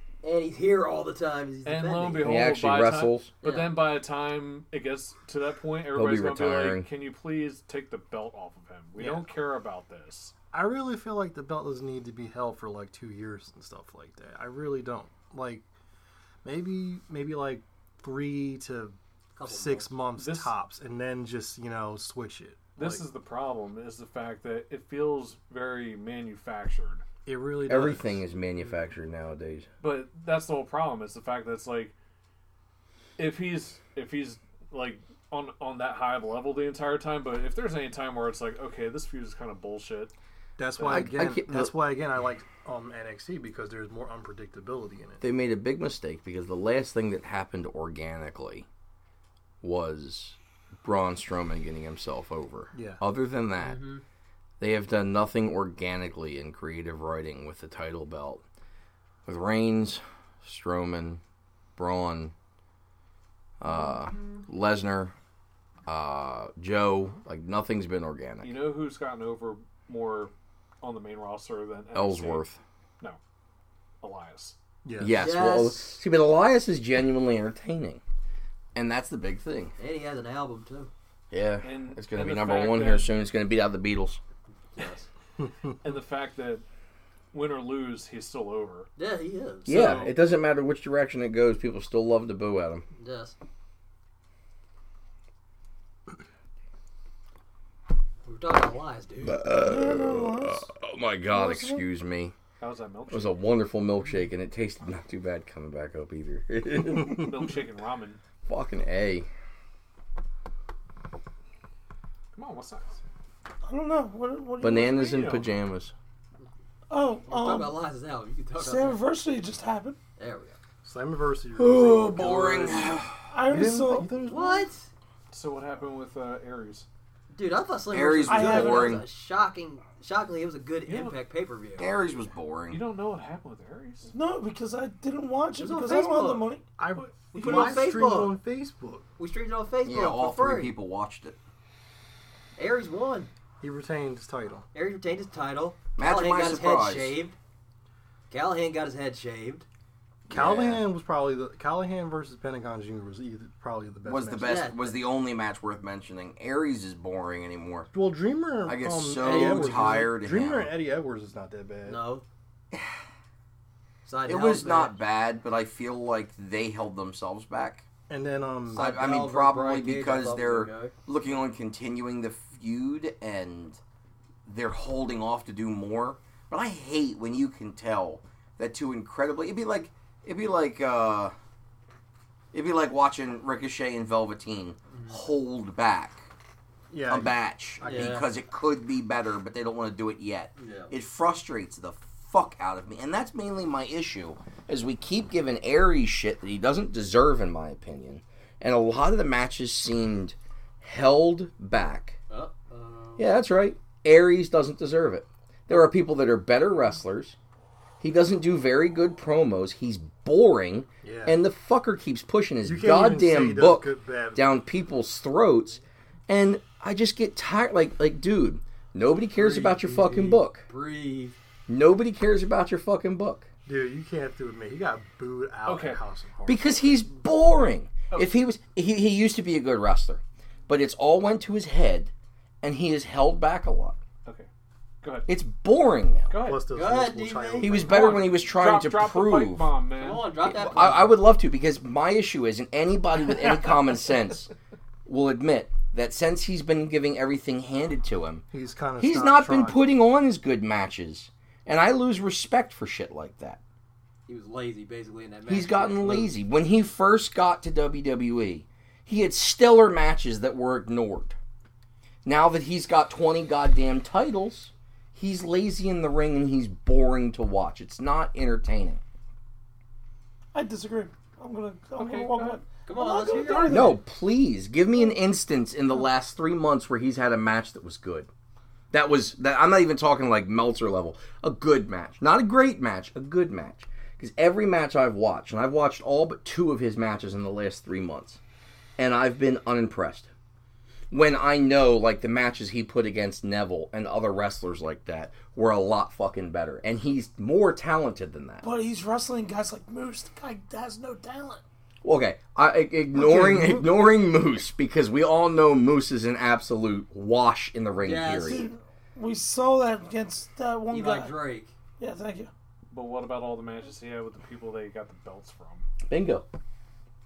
And he's here all the time. He's And lo defending. and behold, He actually by the time- wrestles. but Yeah. then by the time it gets to that point, be everybody's going to be retiring. like, "Can you please take the belt off of him? We Yeah. don't care about this." I really feel like the belt doesn't need to be held for like two years and stuff like that. I really don't. Like, maybe maybe like three to Couple six months, This- tops, and then just you know switch it. This is the problem: is the fact that it feels very manufactured. It really does. Everything is manufactured nowadays. But that's the whole problem: is the fact that it's like, if he's if he's like on on that high of a level the entire time, but if there's any time where it's like, okay, this feud is kind of bullshit. That's why I- I again. can't- that's why again. I like um, NXT because there's more unpredictability in it. They made a big mistake because the last thing that happened organically was Braun Strowman getting himself over. Yeah. Other than that, they have done nothing organically in creative writing with the title belt. With Reigns, Strowman, Braun, uh, Lesnar, uh, Joe, like nothing's been organic. You know who's gotten over more on the main roster than NXT. Ellsworth. No, Elias. Yes. Well, see, but Elias is genuinely entertaining, and that's the big thing. And he has an album too. Yeah, And- it's going and to be the number fact one that- here soon. It's going to beat out the Beatles. and the fact that win or lose, he's still over. Yeah, he is. yeah, it doesn't matter which direction it goes. People still love to boo at him. Yes. We're talking lies, dude. oh my God! Excuse me. How's that It was a wonderful milkshake, and it tasted not too bad coming back up either. Milkshake and ramen. Fucking a. Come on, what's that? I don't know. What, what do you- Bananas and pajamas. Oh, um, talking about Liza's album. You can talk about Slammiversary just happened. There we go. Slammiversary. Oh, boring. I already saw. What? So what happened with uh, Aries? Dude, I thought Slammiversary Aries was good. boring. It was a shocking, shockingly, it was a good Impact pay per view. Aries was boring. You don't know what happened with Aries? No, because I didn't watch it It's on because I don't have the Facebook. money. I We put put it on live streamed Facebook. on Facebook. We streamed it on Facebook Yeah, all for three free. people watched it. Aries won. He retained his title. Aries retained his title. Imagine Callahan my got surprise. his head shaved. Callahan got his head shaved. Callahan was probably the Callahan versus Pentagon Jr. was either, probably the best. was the match. best. Was the only match worth mentioning. Aries is boring anymore. Well, Dreamer. I get um, so Eddie Edwards is- tired of Dreamer him. and Eddie Edwards is not that bad. No. It was not bad, but I feel like they held themselves back. And then um, I, I mean, probably because they're looking on continuing the feud and they're holding off to do more. But I hate when you can tell that two incredibly. It'd be like it'd be like uh, it'd be like watching Ricochet and Velveteen hold back Yeah, a match I- Yeah. because it could be better, but they don't want to do it yet. Yeah. It frustrates the fuck out of me, and that's mainly my issue. Is we keep giving Aries shit that he doesn't deserve, in my opinion, and a lot of the matches seemed held back. Oh, Yeah, that's right. Aries doesn't deserve it. There are people that are better wrestlers. He doesn't do very good promos. He's boring, Yeah. and the fucker keeps pushing his You can't even say goddamn he does book good bad. down people's throats, and I just get tired. Like, like, dude, nobody cares about your fucking book. Breathe. Nobody cares about your fucking book Dude, you can't do it, man. He got booed out Okay. of House of Horrors. because he's boring. Oh. If he was, he, he used to be a good wrestler, but it's all went to his head, and he is held back a lot. Okay, go ahead. It's boring now. Go ahead. Plus those go ahead, multiple D-Man. He was better when he was trying Drop- to drop the prove. pipe bomb, man. Come on, drop that I, I would love to because my issue is, and anybody with any common sense will admit that since he's been giving everything handed to him, He's kind of he's not been putting on as good matches, and I lose respect for shit like that. He was lazy, basically, in that match. He's gotten lazy. When he first got to WWE, he had stellar matches that were ignored. Now that he's got 20 goddamn titles, he's lazy in the ring and he's boring to watch. It's not entertaining. I disagree. I'm gonna. I'm gonna Okay, walk go away. ahead. Come on, let's hear it. No, please give me an instance in the last three months where he's had a match that was good. That was that. I'm not even talking like Meltzer level. A good match, not a great match, a good match. Because every match I've watched, and I've watched all but two of his matches in the last three months, and I've been unimpressed. When I know like the matches he put against Neville and other wrestlers like that were a lot fucking better, and he's more talented than that. But he's wrestling guys like Moose. The guy has no talent. Okay, I, i- ignoring Okay, Mo- ignoring Moose because we all know Moose is an absolute wash in the ring. Yes. Period. We saw that against that one Oh, guy. Drake. Yeah, thank you. But what about all the matches he had with the people they got the belts from? Bingo,